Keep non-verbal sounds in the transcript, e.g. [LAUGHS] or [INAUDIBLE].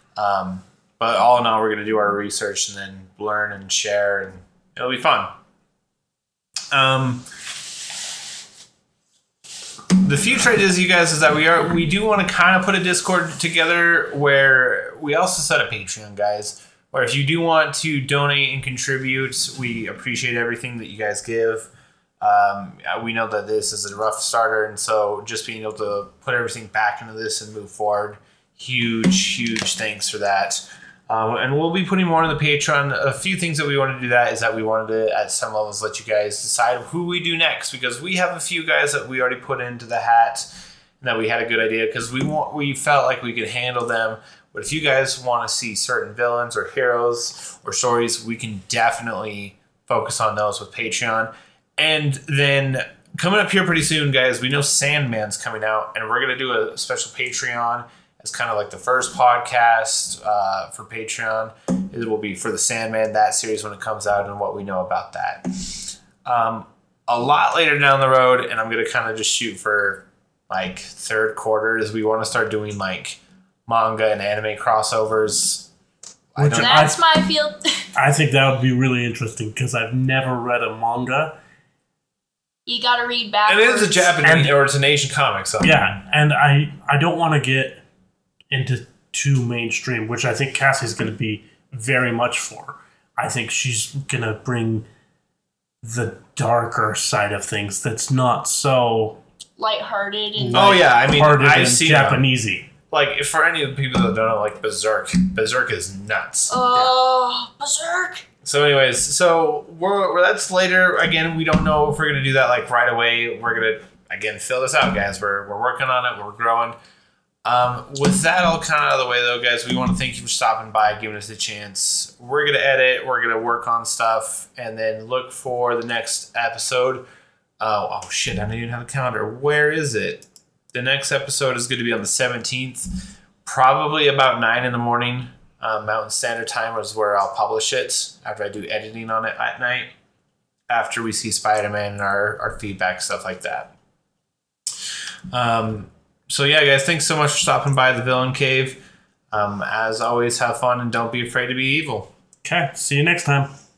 Um, but all in all, we're gonna do our research and then learn and share, and it'll be fun. Um, the future ideas, you guys, is that we are we do want to kind of put a Discord together where we also set a Patreon, guys. Where if you do want to donate and contribute, we appreciate everything that you guys give. Um, uh, we know that this is a rough starter, and so just being able to put everything back into this and move forward, huge, huge thanks for that. Um, and we'll be putting more on the Patreon. A few things that we want to do that is that we wanted to, at some levels, let you guys decide who we do next because we have a few guys that we already put into the hat and that we had a good idea because we want we felt like we could handle them. But if you guys want to see certain villains or heroes or stories, we can definitely focus on those with Patreon. And then coming up here pretty soon, guys, we know Sandman's coming out, and we're gonna do a special Patreon as kind of like the first podcast uh, for Patreon. It will be for the Sandman that series when it comes out and what we know about that. Um, a lot later down the road, and I'm gonna kind of just shoot for like third quarter is we want to start doing like manga and anime crossovers. I Which don't, I- That's my field. I think that would be really interesting because I've never read a manga. [LAUGHS] you gotta read back. and it is a Japanese And- or it's an Asian comic, so Yeah, and I I don't want to get into too mainstream, which I think Cassie's going to be very much for. I think she's going to bring the darker side of things that's not so Lighthearted and Oh yeah, I mean, hard I've and seen them. Japanesey. like if for any of the people that don't know, like Berserk, Berserk is nuts. Oh, berserk. So, anyways, so we're, we're that's later. Again, we don't know if we're gonna do that like right away. We're gonna again fill this out, guys. We're we're working on it. We're growing. Um, with that all kind of out of the way, though, guys, we want to thank you for stopping by, giving us a chance. We're gonna edit. We're gonna work on stuff, and then look for the next episode. Oh, oh shit! I don't even have a calendar. Where is it? The next episode is going to be on the seventeenth, probably about nine in the morning. Um, Mountain Standard Time is where I'll publish it after I do editing on it at night. After we see Spider Man and our, our feedback, stuff like that. Um, so, yeah, guys, thanks so much for stopping by the Villain Cave. Um, as always, have fun and don't be afraid to be evil. Okay, see you next time.